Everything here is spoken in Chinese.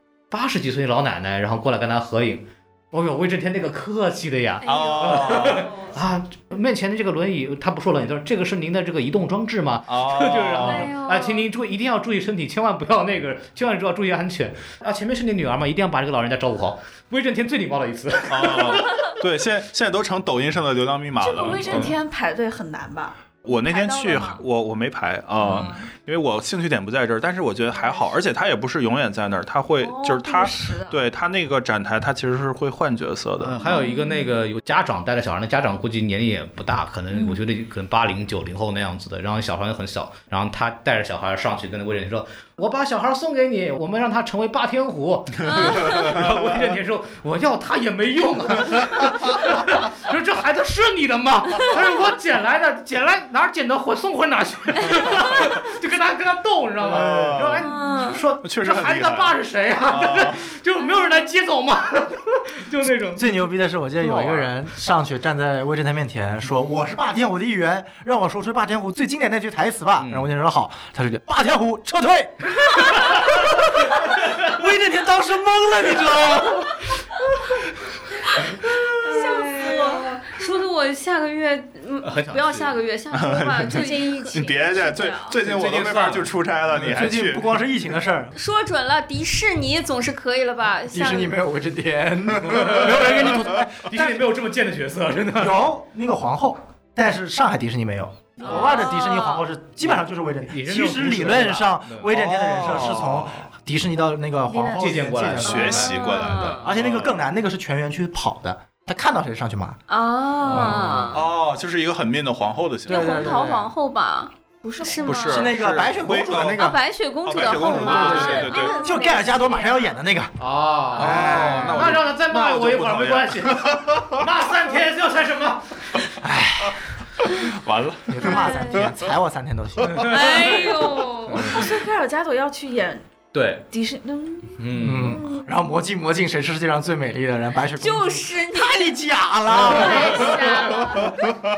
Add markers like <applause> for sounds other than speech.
八十几岁老奶奶，然后过来跟他合影。哦呦，威震天那个客气的哎呀！哦啊，面前的这个轮椅，他不说轮椅，他说这个是您的这个移动装置吗？哦，<laughs> <laughs> 就是然后哎呦说啊，请您注意，一定要注意身体，千万不要那个，千万要注意安全啊！前面是你女儿嘛，一定要把这个老人家照顾好。威震天最礼貌的一次，哦，对，现在现在都成抖音上的流量密码这个威嗯了。震天排队很难吧？我那天排去到了吗，嗯我我没排啊、哦因为我兴趣点不在这儿，但是我觉得还好，而且它也不是永远在那儿，它会、哦就是它定时的对它那个展台，它其实是会换角色的。呃，还有一个那个有家长带着小孩，那家长估计年龄也不大，可能我觉得可能八零九零后那样子的，然后小孩很小，然后他带着小孩上去跟那魏仁说：“我把小孩送给你，我们让他成为霸天虎。” <laughs> 然后魏仁田说：“我要他也没用啊， <laughs> 说这孩子是你的吗？”他说：“我捡来的，捡来哪儿捡的回送回哪儿去， <laughs> 就跟他跟他斗，你知道吗？然后哎，说嗯确实这很孩子厉他害爸是谁嗯啊？哦就是没有人来接走吗？ <laughs> 就那种。”最牛逼的是，我记得有一个人上去站在魏正他面前说：“嗯我是霸天虎的一员，让我说出霸天虎最经典那句台词嗯吧。”然后魏正说：“好。”他说：“霸天虎撤退。” <laughs> 魏正天当时懵了，你知道吗？我叔叔，我下个月，嗯很想不去，要下个月，下周吧，最近疫你 <laughs> 别去，最最近我最都近没法算了去出差了，你还最近去不？光是疫情的事儿，说准了，迪士尼总是可以了吧？迪迪士尼没有魏正天， <laughs> 没有人跟你吐槽。哎迪士尼没有这么贱的角色， <laughs> 真的。有那个皇后，但是上海迪士尼没有。哦国外的迪士尼皇后是基本上就是威震也天，是那其种实理论上对威震天的人设是从迪士尼的那个皇哦后借鉴过来的学习过来的。而且那个更难，那个是全员去跑的，他看到谁上去骂。哦啊，哦，就是一个很面的皇后的形对象，对红对桃皇后吧？不是是吗？不是是那个白雪公主的那个啊，白雪公主的后哎哦妈白雪公主对对对对对就盖尔加朵马上要演的那个，哦，哎那我就让他再骂我一会儿没关 <laughs> 系，骂三天要算什么？ <laughs> 完了，你说骂三天，踩我三天都行。哎呦，所以盖尔加朵要去演对，迪士尼，嗯，嗯，然后魔镜魔镜，谁是世界上最美丽的人？白雪公主就是你太假了。太瞎了。